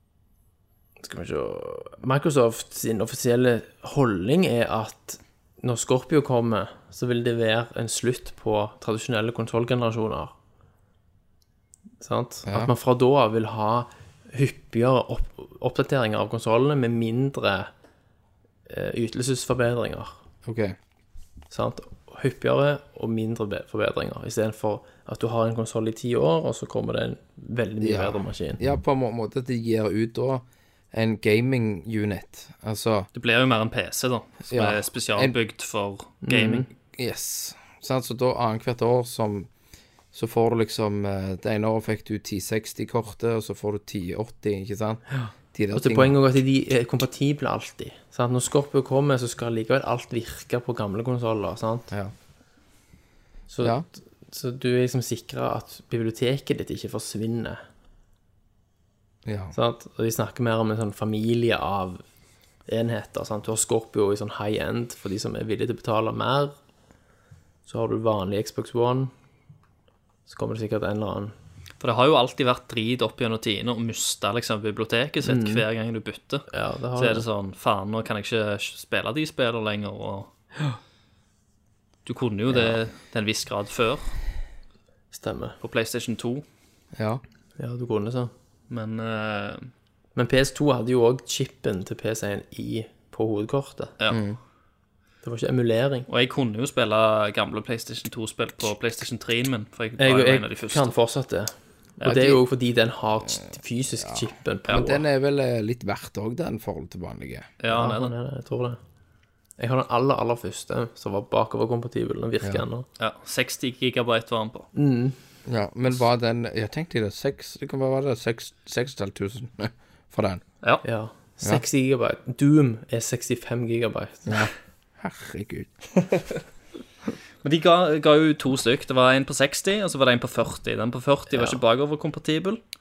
Skal vi se Microsoft sin offisielle holdning er at når Scorpio kommer, så vil det være en slutt på tradisjonelle konsollgenerasjoner. Sant? At man fra da av vil ha hyppigere opp oppdateringer av konsollene med mindre eh, ytelsesforbedringer OK. sant? hyppigere og mindre be- forbedringer. Istedenfor at du har en konsoll i ti år, og så kommer det en veldig mye Ja. bedre maskin. Ja, på en må- måte at de gir ut da en gaming unit. Altså Det blir jo mer en PC, da, som Ja. er spesialbygd for Mm. gaming. Yes. Sant? Så da annethvert år som så får du liksom eh, Det ene året fikk du 1060-kortet, og så får du 1080, ikke sant? De der Og tingene. til Altså, poenget er at de er kompatible alltid. Sant? Når Scorpio kommer, så skal likevel alt virke på gamle konsoller. sant? Ja. Så, Ja. så du er liksom sikra at biblioteket ditt ikke forsvinner. ja. Sant? Og de snakker mer om en sånn familie av enheter. Sant? Du har Scorpio i sånn high end for de som er villige til å betale mer. Så har du vanlig Xbox One. Så kommer det sikkert en eller annen For det har jo alltid vært drit opp gjennom tidene å miste liksom, biblioteket sitt Mm. hver gang du bytter. Ja, det har Så er det det. sånn Faen, nå kan jeg ikke spille de spillene lenger, og Du kunne jo det til en viss grad før, Stemmer. på PlayStation 2, ja. Ja, du kunne sånn. men eh, Men PS2 hadde jo òg chipen til PS1 i på hovedkortet. Ja. Det var ikke emulering. Og jeg kunne jo spille gamle PlayStation 2-spill på PlayStation 3-en min, for jeg var Jeg, jo en av de jeg første. kan fortsatt det. Og det er jo fordi den har ch- fysisk chipen på. Men den er vel eh, litt verdt òg, den forhold til vanlige. Ja, Ja, nei, den da. er det, jeg tror det. Jeg har den aller, aller første som var bakoverkompatibel. Den virker ennå. ja, 60 gigabyte var han på. Ja, men var den Jeg tenkte det, seks, det kan være var det seks- 6500 for den. Ja. Ja. 60 gigabyte. Doom er 65 gigabyte. Herregud. Men de ga, ga jo to stykk. Det var en på 60, og så var det en på 40. Den på 40 var ikke bakoverkompatibel.